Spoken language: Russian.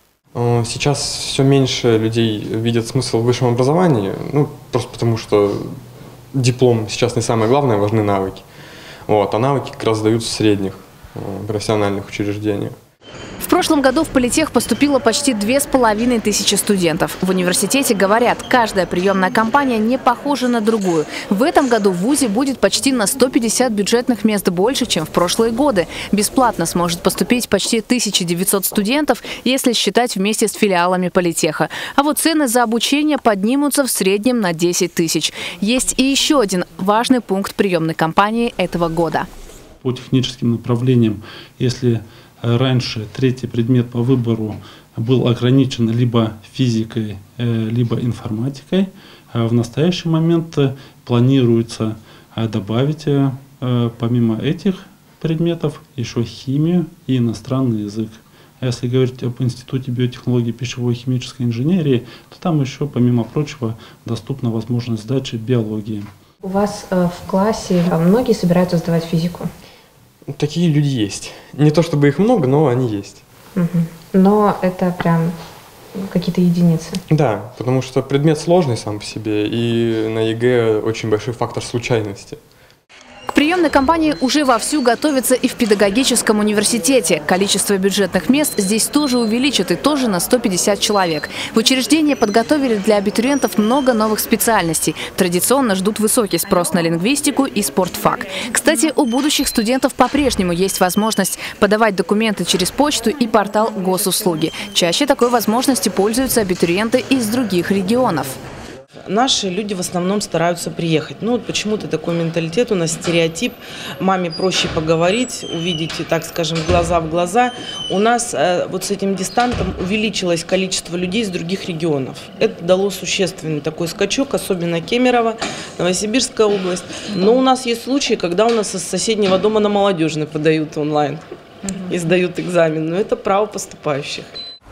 Э, сейчас все меньше людей видят смысл в высшем образовании, ну, просто потому что диплом сейчас не самое главное, важны навыки. Вот, а навыки как раз даются в средних э, профессиональных учреждениях. В прошлом году в политех поступило почти две с половиной тысячи студентов. В университете говорят, каждая приемная кампания не похожа на другую. В этом году в ВУЗе будет почти на 150 бюджетных мест больше, чем в прошлые годы. Бесплатно сможет поступить почти 1900 студентов, если считать вместе с филиалами политеха. А вот цены за обучение поднимутся в среднем на 10 тысяч. Есть и еще один важный пункт приемной кампании этого года. По техническим направлениям, если раньше третий предмет по выбору был ограничен либо физикой, э, либо информатикой. А в настоящий момент э, планируется э, добавить помимо этих предметов еще химию и иностранный язык. А если говорить об Институте биотехнологии пищевой и химической инженерии, то там еще, помимо прочего, доступна возможность сдачи биологии. У вас в классе многие собираются сдавать физику? Такие люди есть. Не то чтобы их много, но они есть. Угу. Но это прям какие-то единицы. Да, потому что предмет сложный сам по себе, и на ЕГЭ очень большой фактор случайности приемной кампании уже вовсю готовится и в педагогическом университете. Количество бюджетных мест здесь тоже увеличат, и тоже на 150 человек. В учреждении подготовили для абитуриентов много новых специальностей. Традиционно ждут высокий спрос на лингвистику и спортфак. Кстати, у будущих студентов по-прежнему есть возможность подавать документы через почту и портал госуслуги. Чаще такой возможностью пользуются абитуриенты из других регионов наши люди в основном стараются приехать. Ну, вот почему-то такой менталитет у нас, стереотип. Маме проще поговорить, увидеть, так скажем, глаза в глаза. У нас э, вот с этим дистантом увеличилось количество людей из других регионов. Это дало существенный такой скачок, особенно Кемерово, Новосибирская область. Но у нас есть случаи, когда у нас из соседнего дома на молодежный подают онлайн и сдают экзамен. Но это право поступающих.